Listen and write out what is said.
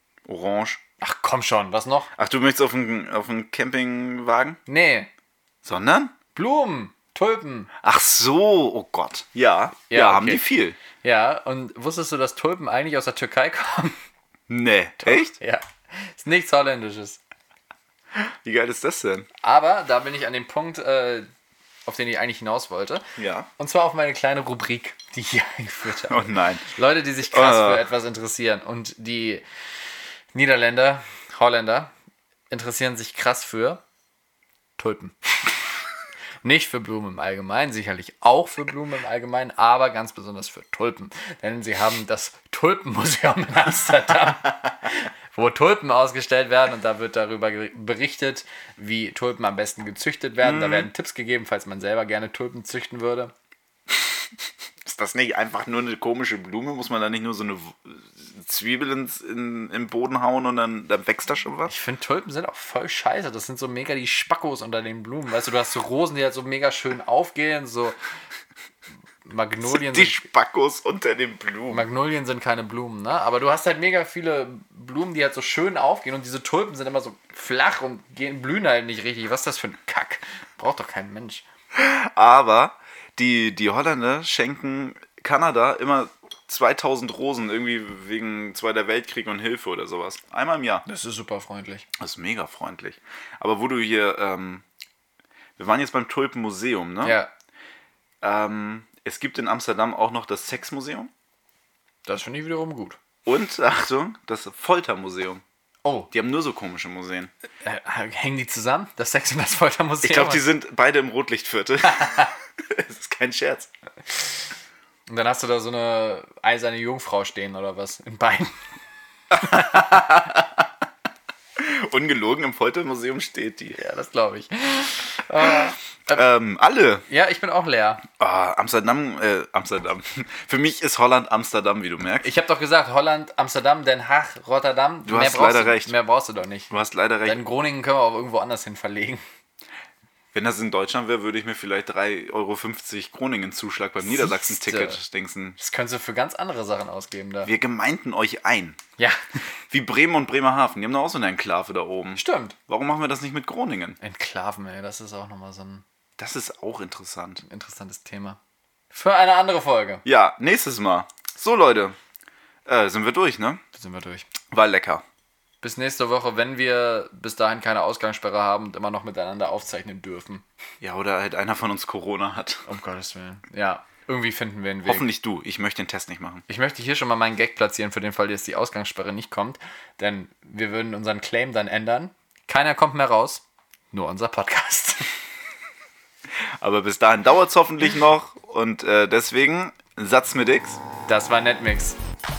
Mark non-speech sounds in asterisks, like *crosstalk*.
Orange. Ach komm schon, was noch? Ach, du möchtest auf einen, auf einen Campingwagen? Nee. Sondern? Blumen, Tulpen. Ach so, oh Gott. Ja, ja, Ja, haben okay. die viel. Ja, und wusstest du, dass Tulpen eigentlich aus der Türkei *laughs* kommen? Nee, echt? ja. Ist nichts Holländisches. Wie geil ist das denn? Aber da bin ich an dem Punkt, äh, auf den ich eigentlich hinaus wollte. Ja. Und zwar auf meine kleine Rubrik, die ich hier *laughs* eingeführt habe. Oh nein. Leute, die sich krass Ah. für etwas interessieren. Und die Niederländer, Holländer interessieren sich krass für Tulpen. *laughs* Nicht für Blumen im Allgemeinen, sicherlich auch für Blumen im Allgemeinen, aber ganz besonders für Tulpen. Denn sie haben das Tulpenmuseum in Amsterdam, wo Tulpen ausgestellt werden und da wird darüber ge- berichtet, wie Tulpen am besten gezüchtet werden. Da werden Tipps gegeben, falls man selber gerne Tulpen züchten würde. Ist das nicht einfach nur eine komische Blume? Muss man da nicht nur so eine W- Zwiebel ins, in, im Boden hauen und dann, dann wächst da schon was? Ich finde, Tulpen sind auch voll scheiße. Das sind so mega die Spackos unter den Blumen. Weißt du, du hast so Rosen, die halt so mega schön aufgehen, so Magnolien Die sind, Spackos unter den Blumen. Magnolien sind keine Blumen, ne? Aber du hast halt mega viele Blumen, die halt so schön aufgehen und diese Tulpen sind immer so flach und gehen, blühen halt nicht richtig. Was ist das für ein Kack? Braucht doch kein Mensch. Aber die, die Holländer schenken Kanada immer 2000 Rosen, irgendwie wegen Zweiter Weltkrieg und Hilfe oder sowas. Einmal im Jahr. Das ist super freundlich. Das ist mega freundlich. Aber wo du hier, ähm, wir waren jetzt beim Tulpenmuseum, ne? Ja, Ähm, es gibt in Amsterdam auch noch das Sexmuseum das finde ich wiederum gut. und, Achtung, das Foltermuseum. Oh, Die haben nur so komische Museen. äh, hängen die zusammen? Das Sex und das Foltermuseum? Ich glaube, die sind beide *laughs* im Rotlichtviertel. *laughs* das ist kein Scherz. Und dann hast du da so eine eiserne Jungfrau stehen oder was? In beiden. *laughs* Ungelogen, im Foltermuseum steht die. Ja, das glaube ich. Ähm, alle Ja, ich bin auch leer. Ah, Amsterdam, äh, Amsterdam. *laughs* Für mich ist Holland Amsterdam, wie du merkst. Ich habe doch gesagt, Holland, Amsterdam, Den Haag, Rotterdam. Du hast brauchst leider du, recht. Mehr brauchst du doch nicht. Du hast leider recht. Denn Groningen können wir auch irgendwo anders hin verlegen. *laughs* Wenn das in Deutschland wäre, würde ich mir vielleicht 3,50 Euro Groningen-Zuschlag beim Niedersachsen-Ticket denken. Das könntest du für ganz andere Sachen ausgeben da. Wir gemeinten euch ein. Ja, *laughs* Wie Bremen und Bremerhaven. Die haben doch auch so eine Enklave da oben. stimmt. Warum machen wir das nicht mit Groningen? Enklaven, ey, das ist auch nochmal so ein Das ist auch interessant. interessantes Thema. Für eine andere Folge Ja, nächstes Mal. So, Leute. Äh, sind wir durch, ne? sind wir durch. War lecker. Bis nächste Woche, wenn wir bis dahin keine Ausgangssperre haben und immer noch miteinander aufzeichnen dürfen. Ja, oder halt einer von uns Corona hat. Um Gottes Willen. Ja, irgendwie finden wir einen Weg. Hoffentlich du. Ich möchte den Test nicht machen. Ich möchte hier schon mal meinen Gag platzieren für den Fall, dass die Ausgangssperre nicht kommt, denn wir würden unseren Claim dann ändern. Keiner kommt mehr raus, nur unser Podcast. *laughs* Aber bis dahin dauert es hoffentlich noch. Und äh, deswegen, Satz mit X. Das war Netmix.